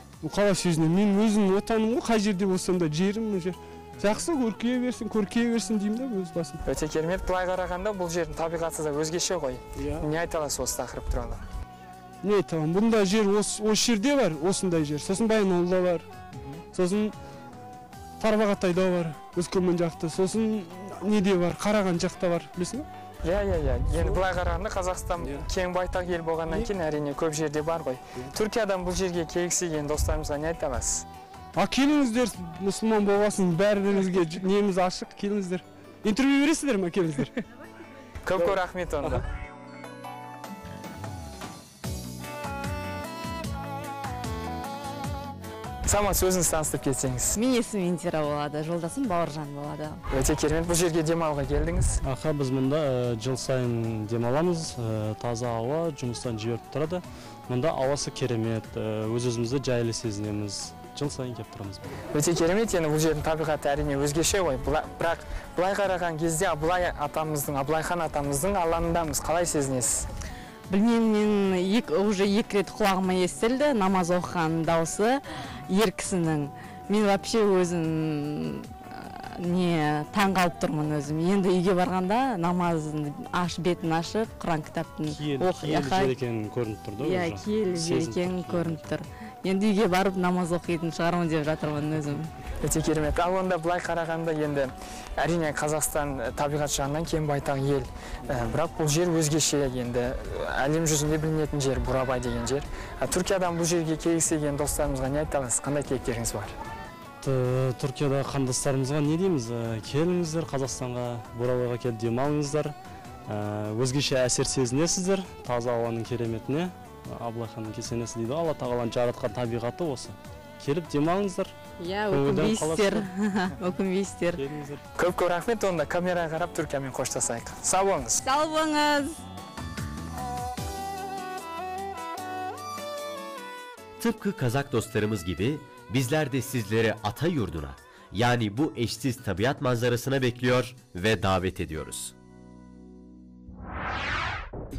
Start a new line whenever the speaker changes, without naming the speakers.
Қалай сөзіне мен өзім отаным ғой қай жерде болсам да жерім мына жер жақсы көркейе берсін көркейе берсін деймін да өз басым.
Өте керемет. Былай қарағанда бұл жердің табиғаты да өзгеше ғой.
Иә.
Не айта аласыз осы тақырып туралы?
Не айта аламын бұндай жер осы осы жерде бар осындай жер сосын баянауылда бар сосын тарбағатайда бар өскемен жақта сосын неде бар қараған жақта бар білесің ба
иә иә иә енді былай қарағанда қазақстан кең байтақ ел болғаннан кейін әрине көп жерде бар ғой түркиядан бұл жерге келгісі келген достарымызға не айта аласыз
а келіңіздер мұсылман болғасын бәріңізге неміз ашық келіңіздер интервью бересіздер ма келіңіздер
көп көп рахмет онда саламатсыз өзіңізді таныстырып кетсеңіз.
Менің есімім индира болады жолдасым бауыржан болады.
Өте керемет. Бұл жерге демалуға келдіңіз?
Аха біз мұнда э, жыл сайын демаламыз. Э, таза ауа жұмыстан жіберіп тұрады. Мұнда ауасы керемет. Өз өзімізді жайлы сезінеміз. Жыл сайын келіп тұрамыз
өте керемет. Енді бұл жердің табиғаты әрине өзгеше ғой. Бірақ былай қараған кезде абылай атамыздың абылайхан атамыздың алаңындамыз. Қалай сезінесіз?
Білмеймін мен уже екі рет құлағыма естілді. Намаз оқыған дауысы. Ер кісінің мен вообще өзім ә, не таң қалып тұрмын өзім. Енді үйге барғанда намазын аш бетін ашып құран кітаптың
киелі
Оқ-
киелі
аха.
жер екені көрініп тұр да
иә киелі жер екені көрініп тұр. Енді үйге барып намаз оқитын шығармын деп жатырмын өзім.
Өте керемет. Ал онда былай қарағанда енді әрине қазақстан э, табиғат жағынан кең байтақ ел. Э, бірақ бұл жер өзгеше енді. Әлем жүзінде білінетін жер бурабай деген жер. А түркиядан бұл жерге келгісі келген достарымызға не айта аласыз қандай тілектеріңіз бар?
Түркиядағы қандастарымызға не дейміз? Э, келіңіздер қазақстанға бурабайға келіп демалыңыздар. Өзгеше әсер сезінесіздер. Таза ауаның кереметіне. абылайханның кесенесі дейді алла тағаланың жаратқан табиғаты осы келіп демалыңыздар
иә өкінбейсіздер өкінбейсіздер
келіңіздер
көп көп рахмет онда камераға қарап түркиямен қоштасайық сау болыңыз
сау болыңыз
Tıpkı Kazak dostlarımız gibi bizler de sizleri ata yurduna yani bu eşsiz tabiat manzarasına bekliyor ve davet ediyoruz.